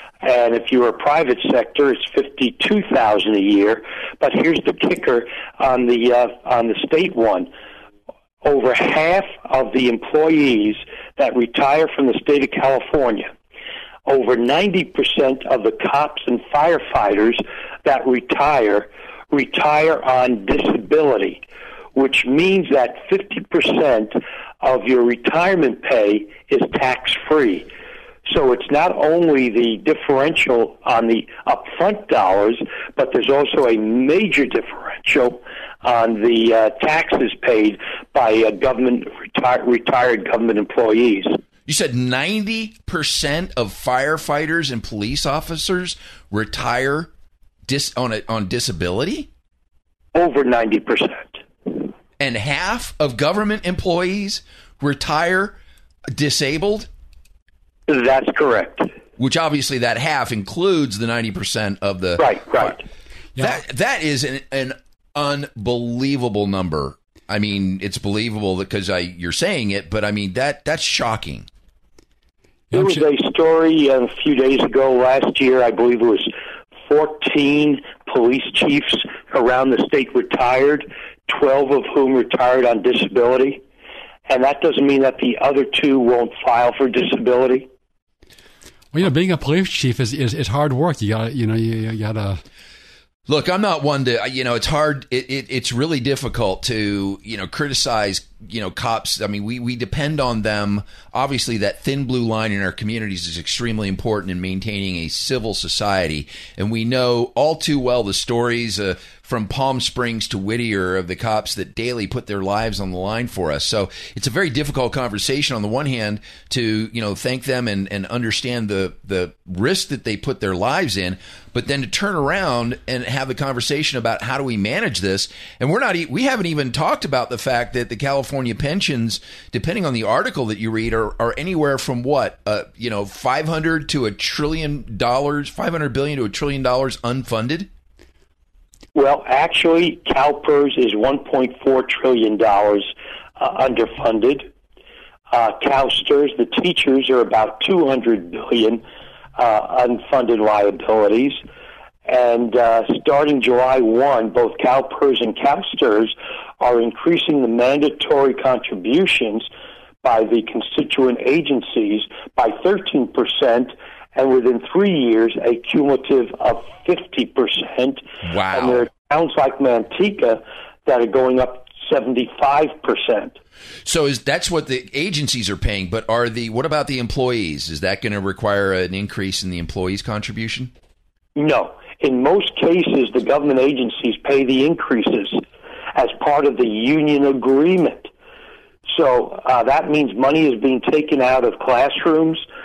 And if you're a private sector, it's fifty-two thousand a year. But here's the kicker on the uh, on the state one: over half of the employees that retire from the state of California, over ninety percent of the cops and firefighters that retire retire on disability, which means that fifty percent of your retirement pay is tax free. So it's not only the differential on the upfront dollars, but there's also a major differential on the uh, taxes paid by uh, government reti- retired government employees. You said 90% of firefighters and police officers retire dis- on a, on disability? Over 90%. And half of government employees retire disabled? That's correct. Which obviously that half includes the 90% of the Right, right. That that is an, an unbelievable number. I mean, it's believable because I you're saying it, but I mean that that's shocking. There was a story uh, a few days ago last year, I believe it was 14 police chiefs around the state retired, 12 of whom retired on disability. And that doesn't mean that the other two won't file for disability. Well, you know, being a police chief is, is, is hard work. You got you know you, you got to. Look, I'm not one to you know. It's hard. It, it, it's really difficult to you know criticize you know cops. I mean, we we depend on them. Obviously, that thin blue line in our communities is extremely important in maintaining a civil society, and we know all too well the stories. Uh, from Palm Springs to Whittier of the cops that daily put their lives on the line for us. So it's a very difficult conversation on the one hand to, you know, thank them and, and understand the, the risk that they put their lives in, but then to turn around and have the conversation about how do we manage this. And we're not, we haven't even talked about the fact that the California pensions, depending on the article that you read, are, are anywhere from what, uh, you know, 500 to a trillion dollars, 500 billion to a trillion dollars unfunded. Well, actually, CalPERS is $1.4 trillion uh, underfunded. Uh, CalSTRS, the teachers, are about 200 billion uh, unfunded liabilities. And uh, starting July 1, both CalPERS and CalSTRS are increasing the mandatory contributions by the constituent agencies by 13 percent and within three years, a cumulative of 50%. Wow. And there are towns like Manteca that are going up 75%. So is that's what the agencies are paying, but are the what about the employees? Is that going to require an increase in the employees' contribution? No. In most cases, the government agencies pay the increases as part of the union agreement. So uh, that means money is being taken out of classrooms,